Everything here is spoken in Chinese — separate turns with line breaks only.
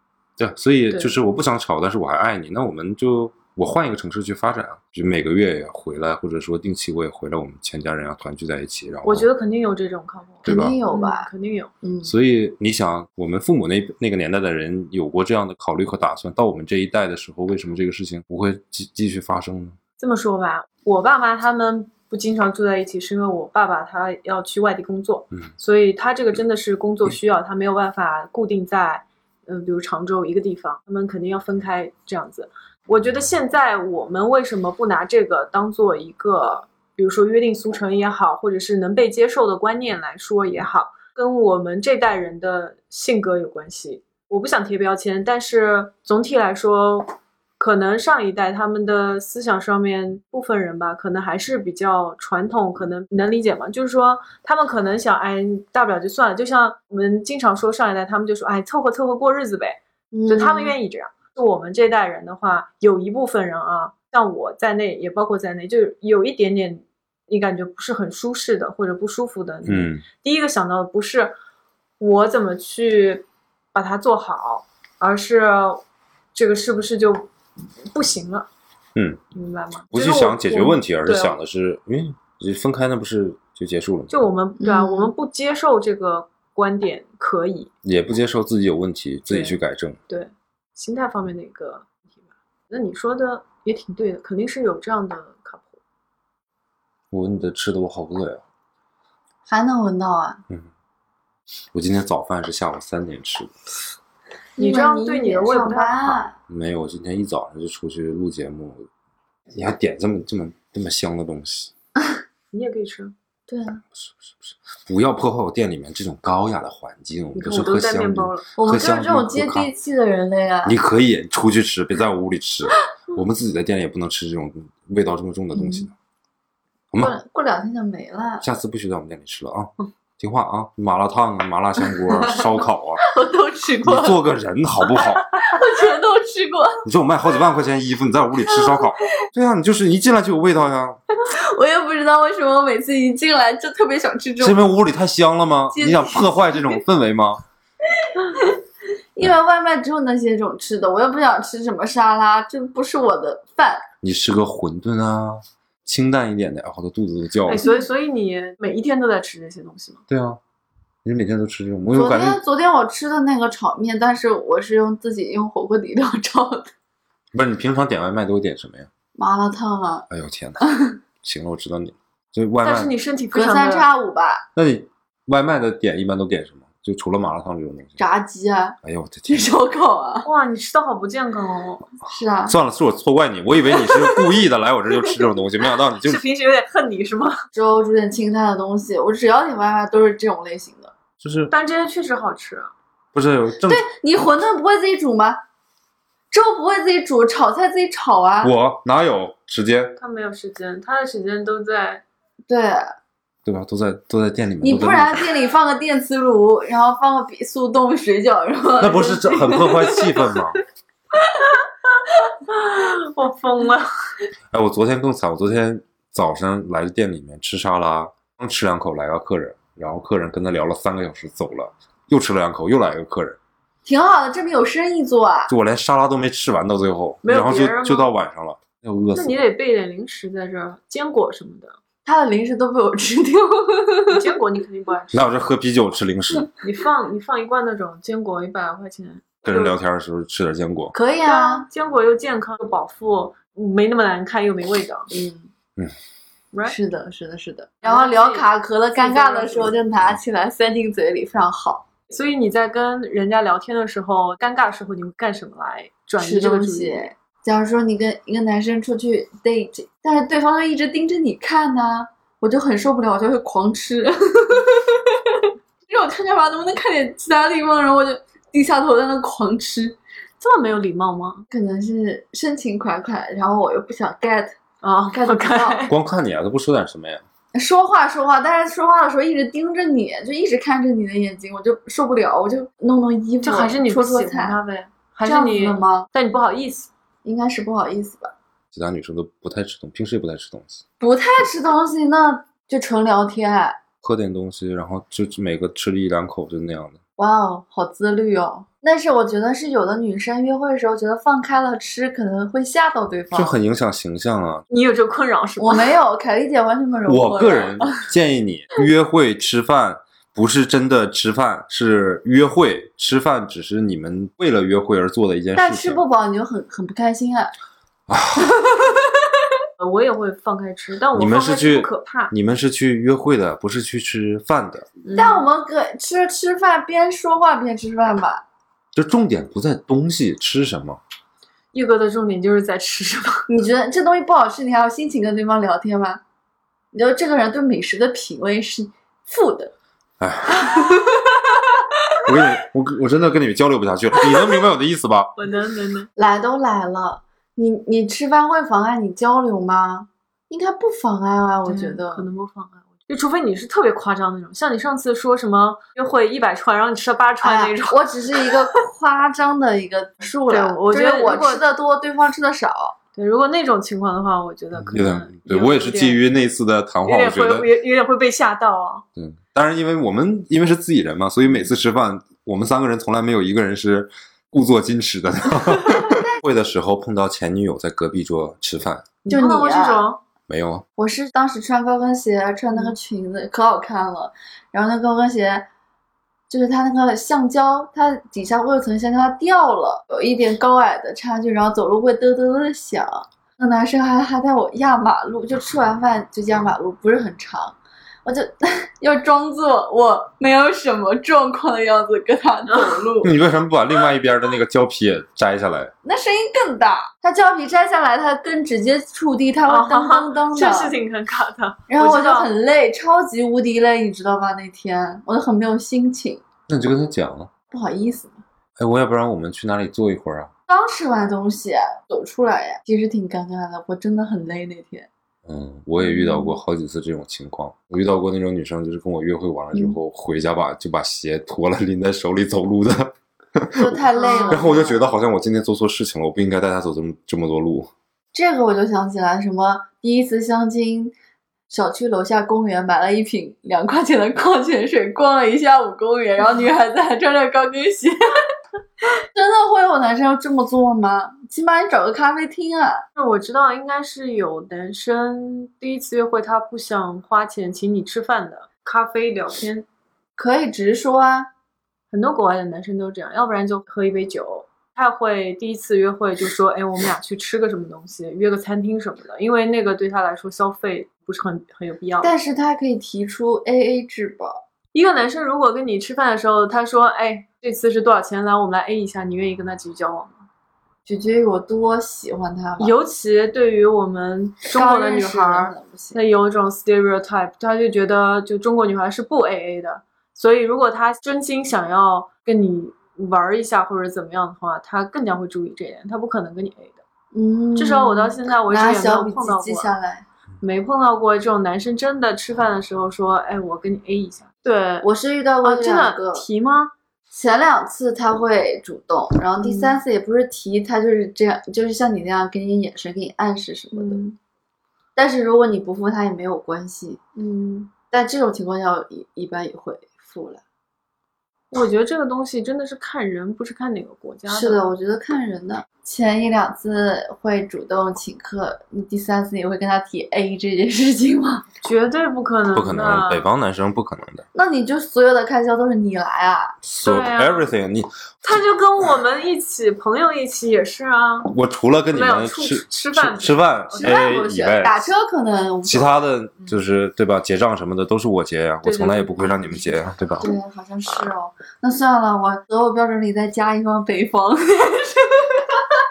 对，所以
对
就是我不想吵，但是我还爱你，那我们就我换一个城市去发展，啊就每个月也回来，或者说定期我也回来，我们全家人要团聚在一起，然后
我觉得肯定有这种 couple，
对
肯
吧
定有
嗯
吧？
肯定有。
嗯，
所以你想，我们父母那那个年代的人有过这样的考虑和打算，到我们这一代的时候，为什么这个事情不会继继续发生呢？
这么说吧，我爸妈他们不经常住在一起，是因为我爸爸他要去外地工作，
嗯
所以他这个真的是工作需要，他没有办法固定在，嗯、比如常州一个地方，他们肯定要分开这样子。我觉得现在我们为什么不拿这个当做一个，比如说约定俗成也好，或者是能被接受的观念来说也好，跟我们这代人的性格有关系。我不想贴标签，但是总体来说，可能上一代他们的思想上面，部分人吧，可能还是比较传统，可能能理解吗？就是说，他们可能想，哎，大不了就算了。就像我们经常说上一代，他们就说，哎，凑合凑合过日子呗，
嗯
就他们
意。
愿意这样。就我们这代人的话，有一部分人啊，像我在内，也包括在内，就是有一点点你感觉不是很舒适的或者不舒服的，，
嗯，
第一个想到的不是我怎么去把它做好，而是这个是不是就不行了？
嗯，
明白吗？
不去想解决问
题，
题，而是
对啊
想的是，嗯，就分开那不是就结束了吗？
就我们对啊，
嗯
我们不接受这个观点可以，
也不接受自己有问题，自己去改正。
对心态方面的一个问题吧。那你说的也挺对的，肯定是有这样的 couple。
我闻你的吃的，我好饿呀！
还能闻到啊？
我今天早饭是下午三点吃的，
你这样对你的胃不
上
太
班
好。
啊，
没有，我今天一早上就出去录节目，你还点这么这么这么香的东西，
你也可以
哦
吃，
对啊，
不要破坏我店里面这种高雅的环境。我
你
们
看
是
我都
喝
带
香
面
槟
包了。
我
喝
们就是
香
这
槟
种
喝
接
咖
地气的人类啊。
你可以出去吃，别在我屋里吃。我们自己在店里也不能吃这种味道这么重的
嗯
东西的。好
过
吗？
两过两天就 没了，
下次不许在我们店里吃了啊！
嗯
听话啊！麻辣烫啊，麻辣香锅 啊，烧烤啊，
我都吃
你
过，我
做个人好不好？
全都吃过。
你说我卖好几万块钱衣服，你在我屋里吃烧烤？对啊，你就是一进来就有味道呀，
我也不知道为什么每次一进来就特别想吃这
是因
种，
为屋里太香了吗？
进
你想破坏这种氛围吗？
因为外卖只有那些种吃的，我也不想吃什么沙拉，这不是我的饭。
你吃个馄饨啊，清淡一点的，哎，我的肚子都叫
哎，
了。
所以所以你每一天都在吃这些东西吗？
对啊，你每天都吃这种，我有
昨
感
天
觉
昨天我吃的那个炒面，但是我是用自己用火锅底料 炒的
不是你平常点外卖都会点什么呀？
麻辣烫啊，
哎呦天 哪！行了，我知道你了。所以外
但是
卖
你，身体非
隔
常
三
的
差五吧，
那你外卖的点一般都点什么？就除了麻辣烫这种东西。
炸鸡啊，
哎呦我的
吃
天！
烧烤啊，
哇，你吃的好不健康哦！
是 啊，
算了，是我错怪你，我以为你是故意的来我这儿就吃这种东西， 没想到 你就是
平时有点恨你是吗？
之后煮点清淡的东西。我只要点外卖都是这种类型的。
就是
但这些确实好吃，啊
不是有正
你馄饨不会自己煮吗？粥不会自己煮，炒菜自己炒啊。
我哪有时间
他没有时间，他的时间都在
对，
对吧？都在都在店里面，
你
都在
不
路
然
上
店里放个电磁炉，然后放个比速冻水饺，然后
那不是这很破坏气氛吗？
我疯了。
哎，我昨天更惨，我昨天早上来店里面吃沙拉，刚吃两口来个客人，然后客人跟他聊了三个小时走了，又吃了两口，又来一个客人，
挺好的，证明有生意做啊。
就我连沙拉都没吃完，到最后，
没有
然后
别人吗
就就到晚上了，要饿
那
死
你
了。
得备点零食在这儿，坚果什么 的。
他的零食都被我吃掉了。
坚果你肯定不爱吃
来，我这喝啤酒吃 零食，
你放你放一罐那种坚果，一百块钱。
跟人聊天的时候吃点坚果，
可以
对
啊，，
坚果又健康又饱腹，没那么难看又没味道。
嗯，
Right？
是的，是的，是的。然后聊卡壳了，尴尬的时候就拿起来塞进嘴里，非常好。
所以你在跟人家聊天的时候，尴尬的时候你会干什么来转移
吃
这个
东
注意
西
力？。
假如说你跟一个男生出去 date，但是对方就一直盯着你看呢、我就很受不了，我就会狂吃。 就是我看看吧，能不能看点其他地方，然后我就低下头在那狂吃，
这么没有礼貌吗？
可能是深情款款，然后我又不想 get，
啊、
该怎么办
光看你啊，都不说点什么呀？
说话说话，但是说话的时候一直盯着你，就一直看着你的眼睛，我就受不了，我就弄弄衣服，
就还是你
戳
不
戳
喜欢
菜，
他呗，还
这
是
样子
你
的吗？
但你不好意思，
应该是不好意思吧。
其他女生都不太吃东，平时也不太吃东西，
不太吃东西，那就纯聊天。
喝点东西，然后就每个吃了一两口就那样的。
哇哦，好自律哦！但是我觉得是有的女生约会的时候觉得放开了吃可能会吓到对方。
就很影响形象啊！
你有这个困扰是吧？
我没有，凯丽姐完全没有。
我个 人建议你约会吃饭，不是真的吃饭，是约会吃饭，只是你们为了约会而做的一件
但
事
吃
情。
不饱你就很很不开心啊。
呃我也会放开吃，但我
你们
放
是
开
去
吃不可怕。
你们是去约会的，不是去吃饭的。
嗯
但我们可吃吃饭边说话边吃饭吧。
就重点不在东西吃什么，
玉哥的重点就是在吃什么，
你觉得这东西不好吃，你还有心情跟对方聊天吗？你觉得这个人对美食的品味是负的。
我跟你，我跟我真的跟你们交流不下去了。你能明白我的意思吧？
我能能能。
来都来了，你你吃饭会妨碍你交流吗？应该不妨碍啊，我觉得。
嗯可能不妨碍我，就除非你是特别夸张那种，像你上次说什么约会一百串，然后你吃了八串那种，
哎我只是一个夸张的一 个数
对
了，
我
就
觉
是
得
我
如果
吃的多，对方吃的少。
对，如果那种情况的话，我觉得可
嗯有
能
点，对我也是基
于
于那次的谈
有
话，我
点
觉
会
得
有有点会被吓到啊。
对，当然，因为我们因为是自己人嘛，所以每次吃饭，我们三个人从来没有一个人是故作矜持的。 会的时候碰到前女友在隔壁桌吃饭，
就
碰到
你
过这
啊
种，嗯
没有啊？
我是当时穿高跟鞋，穿那个裙子可好看了，然后那高跟鞋。就是它那个橡胶，它底下外层橡胶它掉了，有一点高矮的差距，然后走路会嘚嘚嘚的响。那男生还还带我压马路，就吃完饭就压马路，不是很长，我就 要装作我没有什么状况的样子跟他走路。
那你为什么不把另外一边的那个胶皮也摘下来？
那声音更大。它胶皮摘下来，它跟直接触地，它
啊
会
哈
噔
哈
噔噔
确
的。
实挺尴尬的。
然后
我
我
知
就
道
很累，超级无敌累，你知道吗？那天我都很没有心情，
那你就跟他讲啊，
不好意思。
哎，我要不然我们去哪里坐一会儿啊？
刚吃完东西走出来呀，其实挺尴尬的。我真的很累那天。
嗯，我也遇到过好几次这种情况。我遇到过那种女生，就是跟我约会完了之后、回家把就把鞋脱了拎在手里走路的，
就太累了，
然后我就觉得好像我今天做错事情了，我不应该带她走这么这么多路。
这个我就想起来什么第一次相亲，小区楼下公园买了一瓶两块钱的矿泉水，逛了一下午公园，然后女孩子还穿着高跟鞋， 真的会有男生要这么做吗？起码你找个咖啡厅啊，
那我知道应该是有男生第一次约会，他不想花钱请你吃饭的，咖啡聊天，
可以直说啊。
很多国外的男生都这样，要不然就喝一杯酒。不太会第一次约会就说，哎，我们俩去吃个什么东西，约个餐厅什么的，因为那个对他来说消费不是很很有必要。
但是他可以提出 A A 制吧？
一个男生如果跟你吃饭的时候，他说，哎，这次是多少钱？来，我们来 A 一下，你愿意跟他继续交往吗？
取决于我多喜欢他吧。
尤其对于我们中国的女孩
啊刚认识
儿
人，的不行
那有一种 stereotype，他就觉得就中国女孩是不 AA 的，所以如果她真心想要跟你玩儿一下或者怎么样的话，她更加会注意这一点，她不可能跟你 A 的。
嗯，
至少我到现在为止
拿
也没
小
有
笔
碰
记
到
记
过，
下来。
嗯
没碰到过这种男生真的吃饭的时候说，哎，我跟你 A 一下。对，
我是遇到过
哦，
这
真
两
的
个，
提吗？
前两次他会主动，然后第
嗯
三次也不是提，他就是这样，就是像你那样给你眼神、给你暗示什么的。
嗯
但是如果你不付，他也没有关系。
嗯，
但这种情况下，我一一般也会付了。
我觉得这个东西真的是看人，不是看哪个国家
是的，我觉得看人的。前一两次会主动请客，你第三次你会跟他提 A 这件事情吗？
绝对不可能
不
的，
可能，北方男生不可能的。
那你就所有的开销都是你来啊？
所有
对啊
everything，你
他就跟我们一起，朋友一起也是啊。
我除了跟你
没有
们
出
吃
吃饭
吃饭
吃饭
A
不
哎以
行，
外，
打车可能无所
其他的就是对吧？结账什么的都是我结呀，我
嗯对对
从来也
对
不会让你们结呀，对吧？
对，好像是
啊
哦。那算了，我择偶标准里再加一方北方。